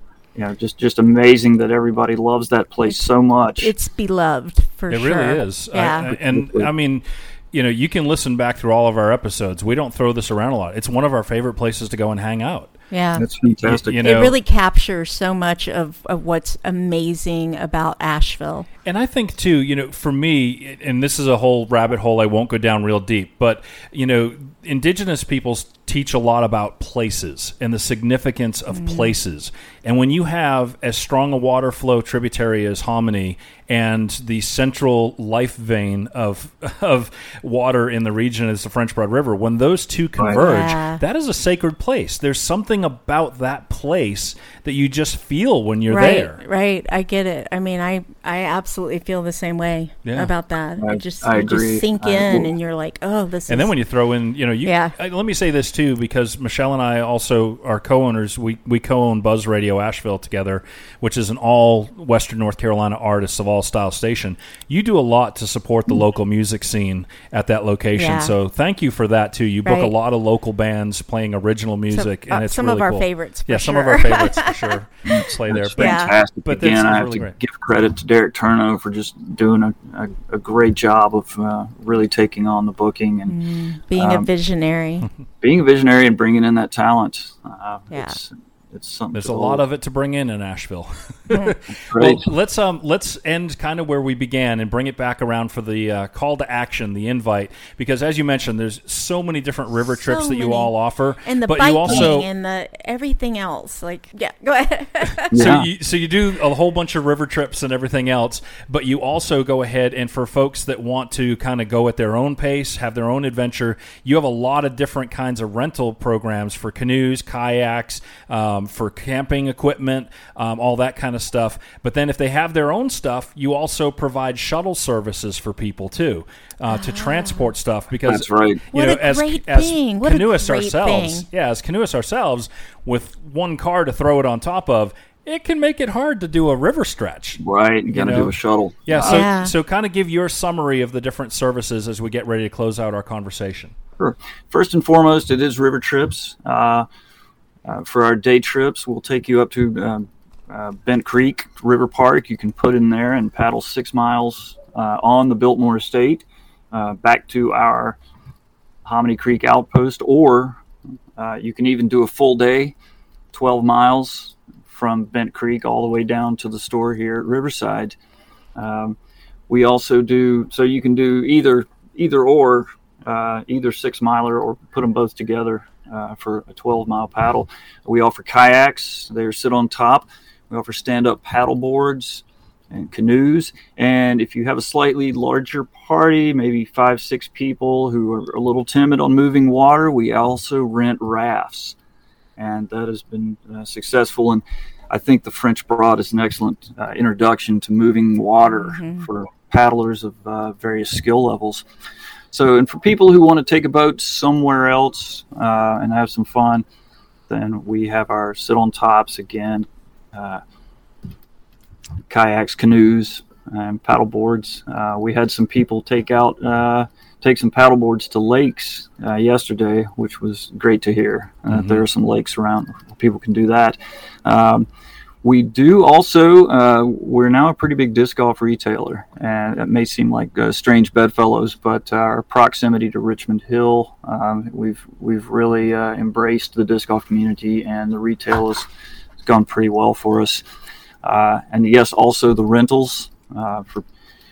you know just just amazing that everybody loves that place so much. it's beloved for It sure It really is. I- I- and I mean, you know, you can listen back through all of our episodes. We don't throw this around a lot. It's one of our favorite places to go and hang out. Yeah That's fantastic. You know, it really captures so much of, of what's amazing about Asheville. And I think too, you know, for me, and this is a whole rabbit hole I won't go down real deep, but you know, indigenous peoples teach a lot about places and the significance of mm. places. And when you have as strong a water flow tributary as Hominy and the central life vein of of water in the region is the French Broad River, when those two converge, Yeah. that is a sacred place. There's something about that place that you just feel when you're right, there. right. I get it. I mean, I I absolutely feel the same way Yeah. about that. I- it just I you just sink I- in, well- and you're like, oh, this. And is, then when you throw in, you know, you Yeah. I, let me say this too, because Michelle and I also are co-owners. We we co-own Buzz Radio Asheville together, which is an all Western North Carolina artists of all style station. You do a lot to support the local music scene at that location. Yeah. So thank you for that too. You book a lot of local bands playing original music, uh, and it's some really of our cool. favorites. For Yeah, sure. some of our favorites for sure. Play there, That's but Yeah. fantastic. But Again, I have really to great. give credit to Derek Turno for just doing a, a, a great job of uh, really taking on the booking and Being a Um, visionary. being a visionary and bringing in that talent. Uh, Yeah. It's, it's something. there's to a lot of it to bring in in Asheville. Well, let's um let's end kind of where we began and bring it back around for the uh, call to action, the invite, because as you mentioned, there's so many different river trips So that you all offer, And the but biking you also and the everything else. Like, yeah, go ahead. so you so you do a whole bunch of river trips and everything else, but you also go ahead and for folks that want to kind of go at their own pace, have their own adventure, you have a lot of different kinds of rental programs for canoes, kayaks, um, for camping equipment, um, all that kind of stuff. But then if they have their own stuff, you also provide shuttle services for people too uh, to transport stuff because That's right. You What know, a as great as thing. What a canoeists great ourselves, thing. yeah, as canoeists ourselves, with one car to throw it on top of, it can make it hard to do a river stretch. Right. You got to know? do a shuttle. Yeah, so Yeah. so kind of give your summary of the different services as we get ready to close out our conversation. Sure. First and foremost, it is river trips. Uh, uh, for our day trips, we'll take you up to um, uh, Bent Creek River Park. You can put in there and paddle six miles uh, on the Biltmore Estate uh, back to our Hominy Creek outpost, or uh, you can even do a full day, 12 miles from Bent Creek all the way down to the store here at Riverside. Um, we also do so you can do either either or either six miler or put them both together uh, for a 12 mile paddle. We offer kayaks, they sit on top. We offer stand up paddle boards. and canoes. And if you have a slightly larger party, maybe five, six people who are a little timid on moving water, we also rent rafts. And that has been uh, successful. And I think the French Broad is an excellent uh, introduction to moving water mm-hmm. for paddlers of uh, various skill levels. So, and for people who want to take a boat somewhere else uh, and have some fun, then we have our sit on tops again, uh, kayaks, canoes, and paddle boards. Uh, we had some people take out uh, take some paddle boards to lakes uh, yesterday, which was great to hear. Uh, mm-hmm. There are some lakes around people can do that. Um, we do also, uh, we're now a pretty big disc golf retailer, and it may seem like uh, strange bedfellows, but our proximity to Richmond Hill, um, we've we've really uh, embraced the disc golf community, and the retail has gone pretty well for us. Uh, and yes, also the rentals uh, for